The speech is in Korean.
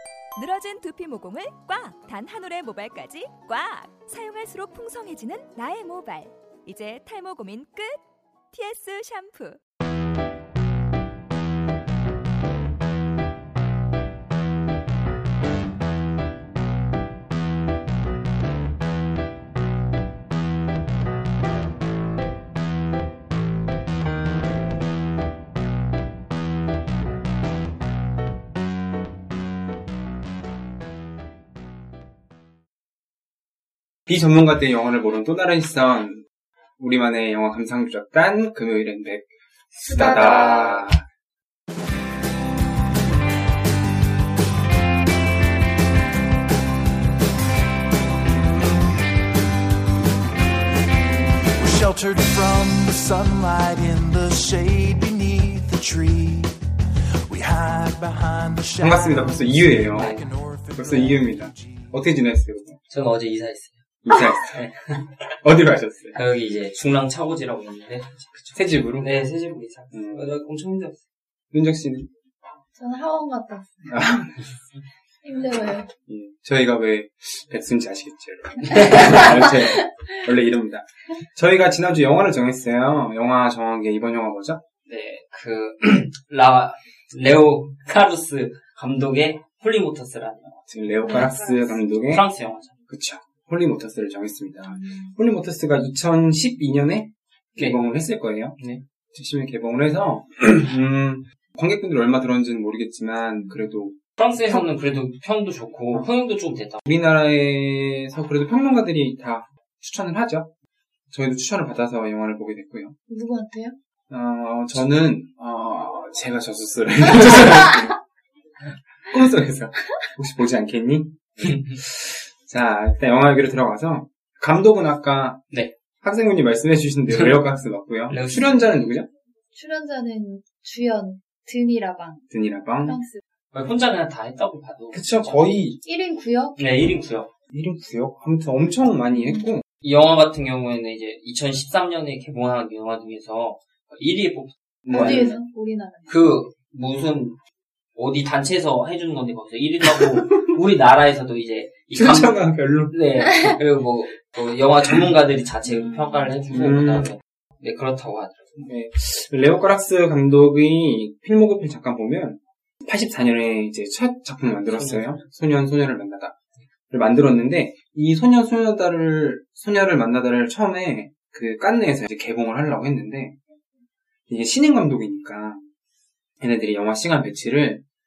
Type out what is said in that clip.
늘어진 두피 모공을 꽉! 단 한 올의 모발까지 꽉! 사용할수록 풍성해지는 나의 모발. 이제 탈모 고민 끝! TS 샴푸. 비전문가들의 영화를 보는 또 다른 시선. 우리만의 영화 감상주작단 금요일엔 백 수다다. We're sheltered from the sunlight in the shade beneath the tree. We hide behind the shadow. 반갑습니다. 벌써 2회예요. Like an orphan 벌써 2회입니다. 어떻게 지냈어요? 저는 어제 이사했어요. 이사했어요. 어디로 가셨어요? 아, 여기 이제 중랑 차고지라고 있는데 새 집으로? 네, 새 집으로 이사했어요. 음. 어, 나 엄청 힘들었어요. 윤정 씨는? 저는 학원 갔다 왔어요. 아, 힘들어요. 예. 저희가 왜 백순지 아시겠죠? 여러분? 제 원래 이름입니다. 저희가 지난주 영화를 정했어요. 영화 정한 게 이번 영화 뭐죠? 네, 그, 라, 레오 카루스 감독의 홀리모터스라는 영화. 지금 레오 카락스 감독의 프랑스 영화죠. 그쵸. 홀리모터스를 정했습니다. 홀리모터스가 2012년에 개봉을 했을 거예요. 네. 2012년에 개봉을 해서 음, 관객분들 얼마 들었는지는 모르겠지만 그래도 프랑스에서는 그래도 평도 좋고, 흥행도 좀 됐다. 우리나라에서 그래도 평론가들이 다 추천을 하죠. 저희도 추천을 받아서 영화를 보게 됐고요. 누구한테요? 어, 저는 어, 제가 저수스를 꿈속에서 혹시 보지 않겠니? 자, 일단 영화 얘기로 들어가서 감독은 아까 네. 학생분이 말씀해 주신 대로 레오 각스 맞고요. 레오 출연자는 누구죠? 출연자는 주연, 드니라방, 드니라방. 프랑스. 혼자 그냥 다 했다고 봐도. 그쵸, 거의 1인 구역? 네, 1인 구역. 1인 구역? 아무튼 엄청 많이 했고, 이 영화 같은 경우에는 이제 2013년에 개봉한 영화 중에서 1위에 뽑, 네. 어디에서? 우리나라. 그, 무슨, 어디 단체에서 해주는 건데 거기서 1위도 하고, 우리나라에서도 이제, 출처가 별로. 네. 그리고 뭐, 뭐 영화 전문가들이 자체 평가를 해주고, 음. 그 다음에, 네, 그렇다고 하더라고요. 네. 레오 카락스 감독이 필모그래피 잠깐 보면 84년에 이제 첫 작품을 만들었어요. 소년 소녀를 만나다. 를 만들었는데 이 소년 소녀다를 소녀를 만나다를 처음에 그 깐느에서 이제 개봉을 하려고 했는데 이게 신인 감독이니까 얘네들이 영화 시간 배치를